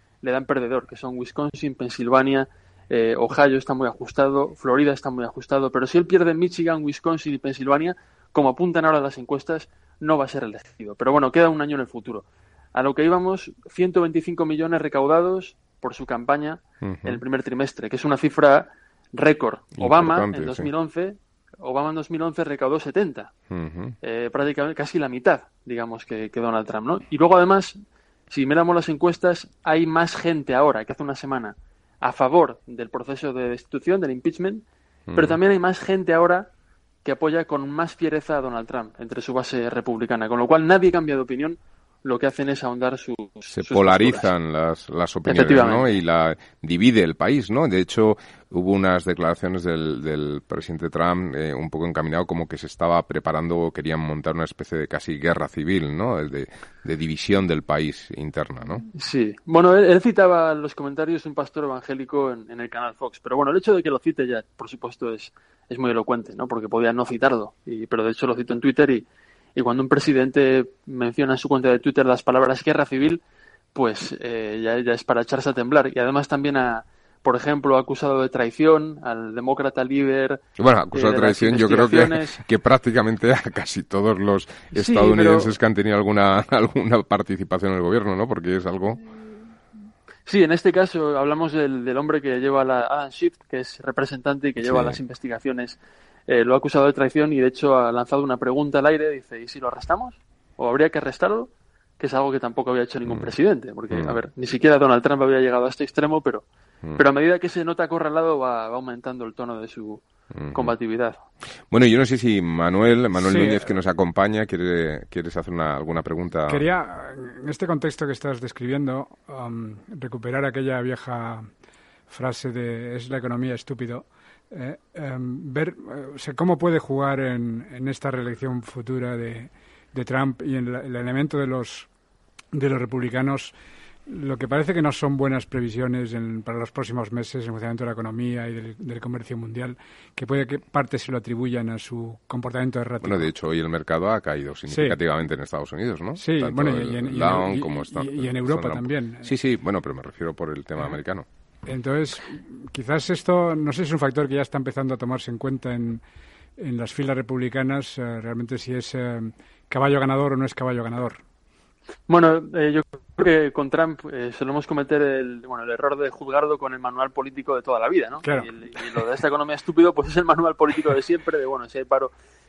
le dan perdedor, que son Wisconsin, Pensilvania, eh, Ohio está muy ajustado, Florida está muy ajustado, pero si él pierde Michigan, Wisconsin y Pensilvania, como apuntan ahora las encuestas, no va a ser elegido. Pero bueno, queda un año en el futuro. A lo que íbamos, 125 millones recaudados por su campaña en el primer trimestre, que es una cifra récord. Obama en 2011, Obama en 2011 recaudó 70, eh, prácticamente casi la mitad, digamos, que, que, Donald Trump, ¿no? Y luego además, si miramos las encuestas, hay más gente ahora que hace una semana a favor del proceso de destitución, del impeachment, pero también hay más gente ahora que apoya con más fiereza a Donald Trump entre su base republicana, con lo cual nadie cambia de opinión lo que hacen es ahondar sus. Se polarizan las, las opiniones, ¿no? Y la divide el país, ¿no? De hecho, hubo unas declaraciones del, del presidente Trump eh, un poco encaminado como que se estaba preparando, querían montar una especie de casi guerra civil, ¿no? De, de división del país interna, ¿no? Sí. Bueno, él, citaba los comentarios de un pastor evangélico en, en, el canal Fox, pero bueno, el hecho de que lo cite ya, por supuesto, es, es muy elocuente, ¿no? Porque podía no citarlo, y, pero de hecho lo cito en Twitter y, y cuando un presidente menciona en su cuenta de Twitter las palabras guerra civil, pues eh, ya, ya, es para echarse a temblar. Y además también ha, por ejemplo, ha acusado de traición al demócrata líder. Bueno, acusado de, traición yo creo que, que prácticamente a casi todos los estadounidenses que han tenido alguna, alguna participación en el gobierno, ¿no? Porque es algo... Sí, en este caso hablamos del, del hombre que lleva la Adam Schiff, que es representante y que lleva las investigaciones. Eh, lo ha acusado de traición y de hecho ha lanzado una pregunta al aire. Dice, ¿y si lo arrestamos? ¿O habría que arrestarlo? Que es algo que tampoco había hecho ningún mm. presidente. Porque, mm. a ver, ni siquiera Donald Trump había llegado a este extremo, pero, mm. pero a medida que se nota acorralado va, va aumentando el tono de su, combatividad. Bueno, yo no sé si Manuel, Manuel Núñez, que nos acompaña, quiere, quieres hacer una, alguna pregunta. Quería, en este contexto que estás describiendo, um, recuperar aquella vieja frase de es la economía estúpido. Eh, em, ver eh, cómo puede jugar en, en esta reelección futura de, de Trump y en el elemento de los de los republicanos lo que parece que no son buenas previsiones para los próximos meses en el funcionamiento de la economía y del, comercio mundial, que puede que parte se lo atribuyan a su comportamiento errático. Bueno, de hecho, hoy el mercado ha caído significativamente en Estados Unidos, ¿no? Sí, bueno, y, en, Europa también. Sí, sí, bueno, pero me refiero por el tema americano. Entonces, quizás esto, no sé si es un factor que ya está empezando a tomarse en cuenta en, en las filas republicanas, eh, realmente si es eh, caballo ganador o no es caballo ganador. Bueno, eh, yo creo que con Trump eh, solemos cometer el, bueno, el error de juzgarlo con el manual político de toda la vida, ¿no? Claro. Y, lo de esta economía estúpido, pues es el manual político de siempre, de bueno, si hay paro.